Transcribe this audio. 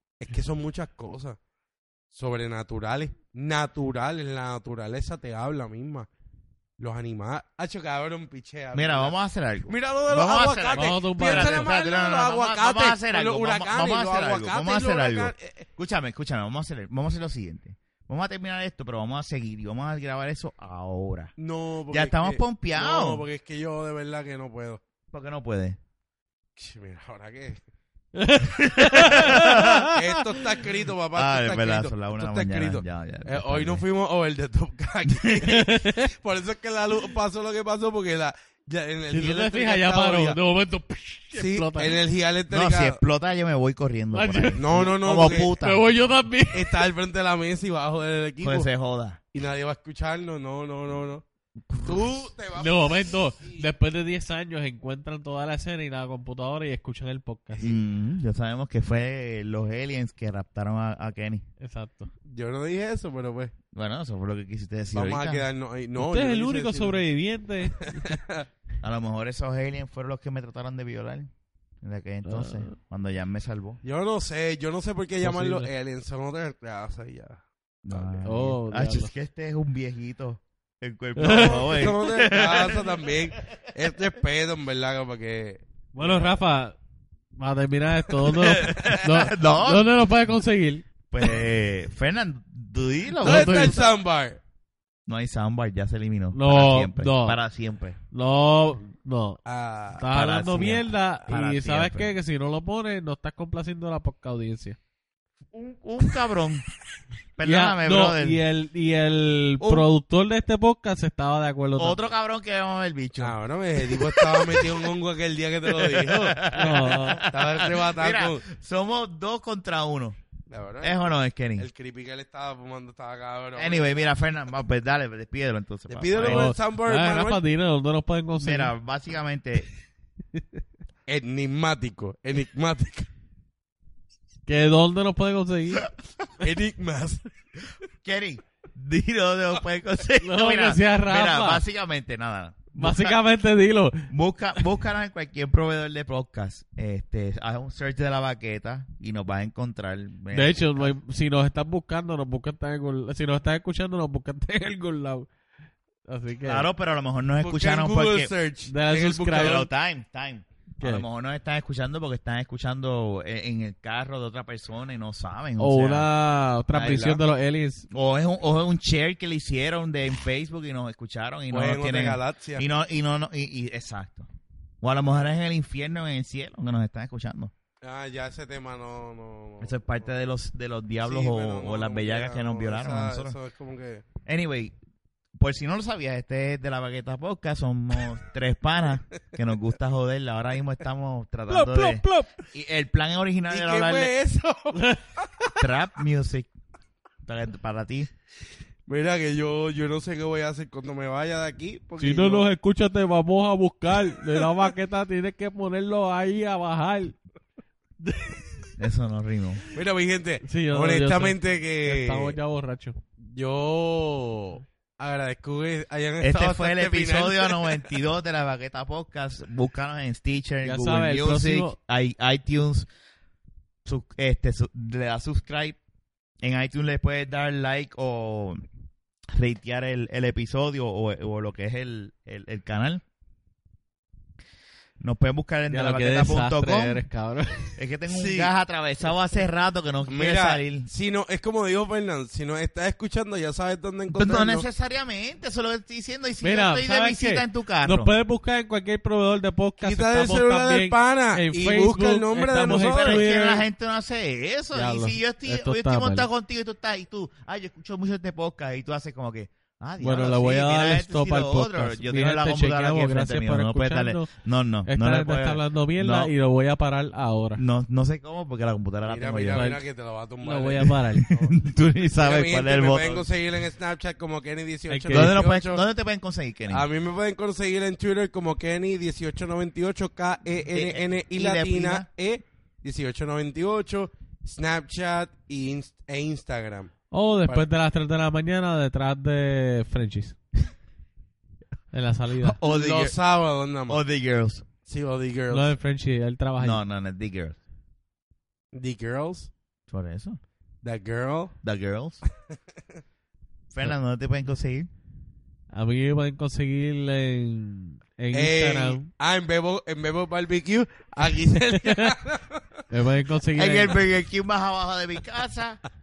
es que son muchas cosas sobrenaturales, naturales, la naturaleza te habla misma. Los animales. Hacho, cabrón, pichea. Mira, vamos a hacer algo. Mira lo de los Vamos a hacer- aguacates. vamos a tumbar. Piensa Espérate, nada más en espérate, no, no, no, los vamos- vamos a aguacates, hacer en los algo, vamos- huracanes, vamos a los hacer algo, aguacates, vamos a los hacer algo. huracanes. Eh, eh, Escúchame, escúchame, vamos a hacer, vamos a hacer lo siguiente. Vamos a terminar esto, pero vamos a seguir y vamos a grabar eso ahora. No, porque Ya es estamos que- pompeados. No, porque es que yo de verdad que no puedo. ¿Por qué no puede? Mira, ahora qué. Esto está escrito, papá. Ah, Esto es está verdad, escrito. son las una de Esto la está mañana. escrito. Ya, ya, Eh, ya hoy no está fuimos over the top aquí. Por eso es que la luz pasó lo que pasó, porque la. ya en el Si tú te energía fijas, ya eléctrica estaba paró. ya. De momento, Sí, explota. energía bien. No, eléctrica. si explota yo me voy corriendo. por ahí. este No, no, no, Como porque puta. Me voy yo también. Está al frente de la mesa y va a joder el equipo. Pues se joda. Y nadie va a escucharlo. No, no, no, no. Tú te vas De momento, después de 10 años, encuentran toda la escena y la computadora y escuchan el podcast. Mm, ya sabemos que fue los aliens que raptaron a, a Kenny. Exacto. Yo no dije eso, pero pues. Bueno, eso fue lo que quisiste decir. vamos ahorita. a quedarnos ahí. No, Usted es yo no el quise único decir- sobreviviente. A lo mejor esos aliens fueron los que me trataron de violar. En aquel entonces, Ah. cuando ya me salvó. Yo no sé, yo no sé por qué llamarlo Posible. aliens. Son otras razas y ya. Ah, Oh, ah, diablo. es que este es un viejito. El cuerpo de joven. Son otras razas también. Es respeto, en verdad, como que. Bueno, Rafa, para terminar esto, ¿dónde nos, no- No. ¿dónde nos puedes conseguir? Pues, Fernando, tú dilo. ¿Dónde Tú- está el soundbar? No hay soundbar, ya se eliminó. No, para siempre. no. Para siempre. No, no. Ah, Estás hablando siempre, mierda para y sabes siempre. qué? que si no lo pones, no estás complaciendo a la poca audiencia. Un, un cabrón. Perdóname, Ya, no, brother. Oh. Y el, y el Un- productor de este podcast estaba de acuerdo. Otro cabrón que vamos el bicho. cabrón, ese tipo estaba metido en hongo aquel día que te lo dijo. también. No, no. Estaba Mira, arrebatado. somos dos contra uno. Cabrón, ¿Es o no es, Kenny? Ah, El creepy que él estaba fumando estaba cabrón. Anyway, mira, Fernando, pues dale, pues, despídelo pues. entonces. pa- Despídelo, pa- Pero el No. soundboard, Ah, Manuel- Rafa, dime dónde nos pueden conseguir. Mira, básicamente, Enigmático, enigmático. ¿Que dónde nos pueden conseguir? Enigmas. Kenny, dilo de puedes conseguir. No, que sea Rafa. mira, básicamente, nada. Busca- Básicamente dilo. Busca, búscanos en cualquier proveedor de podcast. Este, haz un search de la baqueta y nos vas a encontrar. De hecho, no hay- si nos están buscando, nos buscan en algún- si nos están escuchando, nos buscan en algún lado. Así que claro, pero a lo mejor nos Busca en escucharon Google porque. Search. Dale en el subscribe. Pero buscador. time, time. ¿Qué? A lo mejor nos están escuchando porque están escuchando eh, en el carro de otra persona y no saben. o sea, una transmisión de los aliens. o es un, o es un share que le hicieron de en Facebook y nos escucharon y no O en nos otra tienen. galaxia. Y no, y no, no- y, y- exacto. O a lo mejor es en el infierno o en el cielo que nos están escuchando. Ah, ya ese tema no, no, no. Eso es parte de los de los diablos Sí, o, pero no, o las no, bellagas ya, que nos no, violaron a esa- nosotros. Eso es como que... Anyway, por si no lo sabías, este es de la Baqueta Podcast. Somos tres panas que nos gusta joderla. Ahora mismo estamos tratando de. Y el plan original ¿Y era qué hablar de fue eso? trap music para, para ti. Mira que yo, yo no sé qué voy a hacer cuando me vaya de aquí. Porque Si no yo- nos escuchas, te vamos a buscar. De la baqueta tienes que ponerlo ahí a bajar. Eso no rimo. Mira, mi gente, Sí, yo- yo honestamente Estamos que ya borrachos. yo agradezco que hayan estado Este fue el hasta este final. episodio 92 de la Baqueta Podcast. Búscanos en Stitcher, Ya Google sabes, el Music, próximo- i- iTunes. Su- este, su- le das subscribe. En iTunes le puedes dar like o reitear el, el episodio o, o lo que es el, el- el canal. Nos pueden buscar en Ya lo que delabaqueta.com. desastre eres, cabrón. Es que tengo Sí. un gas atravesado hace rato que no quiere Mira, salir. si no, es como dijo Fernán, si nos estás escuchando ya sabes dónde Pues no encontrarnos. necesariamente, eso es lo que estoy diciendo. Y si Mira, yo estoy de ¿sabes visita qué? en tu carro. Nos puedes buscar en cualquier proveedor de podcast. Quita el Estamos celular del también pana en y Facebook, busca el nombre de estamos en nosotros. Pero es que Twitter. la gente no hace eso. Pues, Diablo, y si yo estoy, esto yo está estoy montado mal. contigo y tú estás, y tú, ay, yo escucho mucho este podcast, y tú haces como que, ah, diablo, Bueno, le sí, voy a mira dar esto, stop sí, al lo otro. podcast. Yo Mira, tengo la te computadora aquí chequeamos, enfrente gracias mío, por no puedes darle- escucharnos. No, no, Esta no le gente puedes- está hablando mierda no. y lo voy a parar ahora. No, no sé cómo, porque la computadora Mira, la tengo mira, yo. mira que te lo va a tumbar. Lo voy a parar. Tú ni sabes Mira, cuál mi gente, es el me pueden botón. conseguir en Snapchat como Kenny18. El que- ¿Dónde, lo puedes- 18. dónde te pueden conseguir, Kenny? A mí me pueden conseguir en Twitter como Kenny1898, K-E-N-N E y Y latina E, E1898, Snapchat y Inst- e Instagram. O después de las 3 de la mañana, detrás de Frenchies. En la salida. O The, Los Girls sábados nada más. o The Girls. Sí, o The Girls. Lo de Frenchie, él trabaja No, ahí. no, no, The Girls. The Girls, Por eso. The Girl. The Girls. Fernando, ¿dónde te pueden conseguir? A mí me pueden conseguir en, en Eh, Instagram. ah, en Bebo, en Bebo Barbecue, aquí cerca. Me pueden conseguir En el en, Burger King más abajo de mi casa.